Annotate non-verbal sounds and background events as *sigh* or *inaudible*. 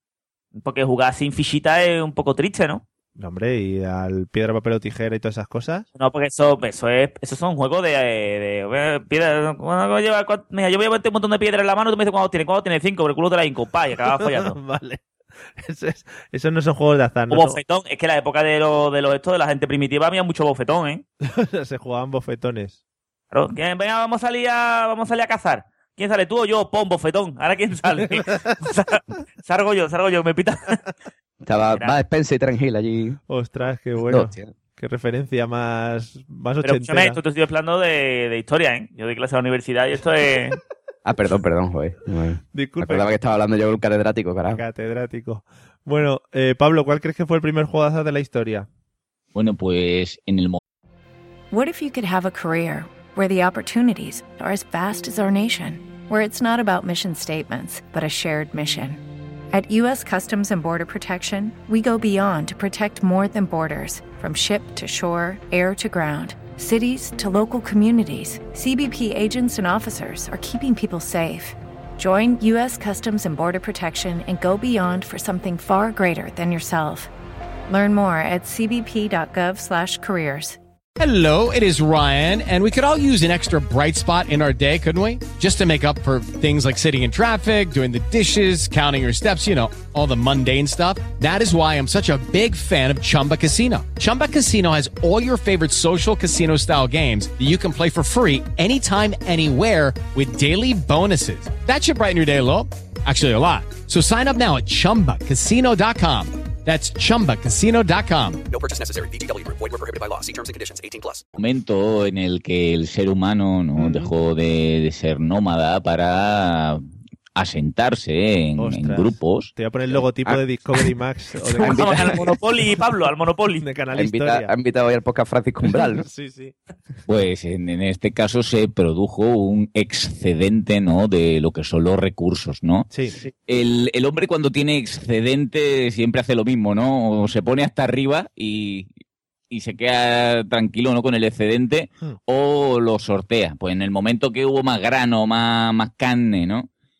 Porque jugar sin fichita es un poco triste, ¿no? No, hombre, y al piedra, papel o tijera y todas esas cosas. No, porque eso, eso es, esos son juegos de, de, de- piedra. cuando lleva- cuan- mira, yo voy a meter un montón de piedras en la mano, tú me dices cuándo tiene, cuándo tiene cinco, pero el culo te la incompa y acabas *laughs* follando. vale. Eso es- esos no son juegos de azar, no O son- bofetón, es que la época de los de los esto, de la gente primitiva había mucho bofetón, ¿eh? *laughs* se jugaban bofetones. Claro, que, venga, vamos a salir a, vamos a salir a cazar. ¿Quién sale? ¿Tú o yo? Pon bofetón. Ahora *laughs* quién sale. *laughs* Sa- salgo yo, salgo yo, me pita. Estaba Era- más Spencer y tranquila allí. Ostras, qué bueno. Hostia. Qué referencia más, más Pero escúchame, ochentera. esto te estoy hablando de, de historia, ¿eh? Yo doy clase a la universidad y esto *laughs* es. Ah, perdón, perdón, joder. Me Disculpa, acordaba que estaba hablando yo con un catedrático, carajo. catedrático. Bueno, eh, Pablo, ¿cuál crees que fue el primer juego de azar de la historia? Bueno, pues en el mo- What if you could have a career where the opportunities are as vast as our nation, where it's not about mission statements, but a shared mission? At U.S. Customs and Border Protection, we go beyond to protect more than borders from ship to shore, air to ground. Cities to local communities, CBP agents and officers are keeping people safe. Join U.S. Customs and Border Protection and go beyond for something far greater than yourself. Learn more at cbp.gov/careers. Hello, it is Ryan, and we could all use an extra bright spot in our day, couldn't we? Just to make up for things like sitting in traffic, doing the dishes, counting your steps, you know, all the mundane stuff. That is why I'm such a big fan of Chumba Casino. Chumba Casino has all your favorite social casino style games that you can play for free anytime, anywhere with daily bonuses. That should brighten your day a little. Actually, a lot. So sign up now at chumbacasino.com. That's chumbacasino.com. No purchase necessary. VGW Group. Void were prohibited by law. See terms and conditions. 18 plus. momento en el que el ser humano no dejó de, de ser nómada para asentarse en, en Ostras. grupos. Te voy a poner el logotipo Ah. de Discovery Max o de, Ha Vamos al invitado, Monopoly, Pablo, al Monopoly. de Canal ha invitado, ha Historia. invitado hoy al podcast Francisco Umbral, *laughs* *laughs* ¿no? Sí, sí. Pues en, en este caso se produjo un excedente ¿no? de lo que son los recursos, ¿no? Sí, sí. El, el hombre cuando tiene excedente siempre hace lo mismo, ¿no? O se pone hasta arriba y, y se queda tranquilo, ¿no? Con el excedente Hmm. o lo sortea. Pues en el momento que hubo más grano, más, más carne, ¿no?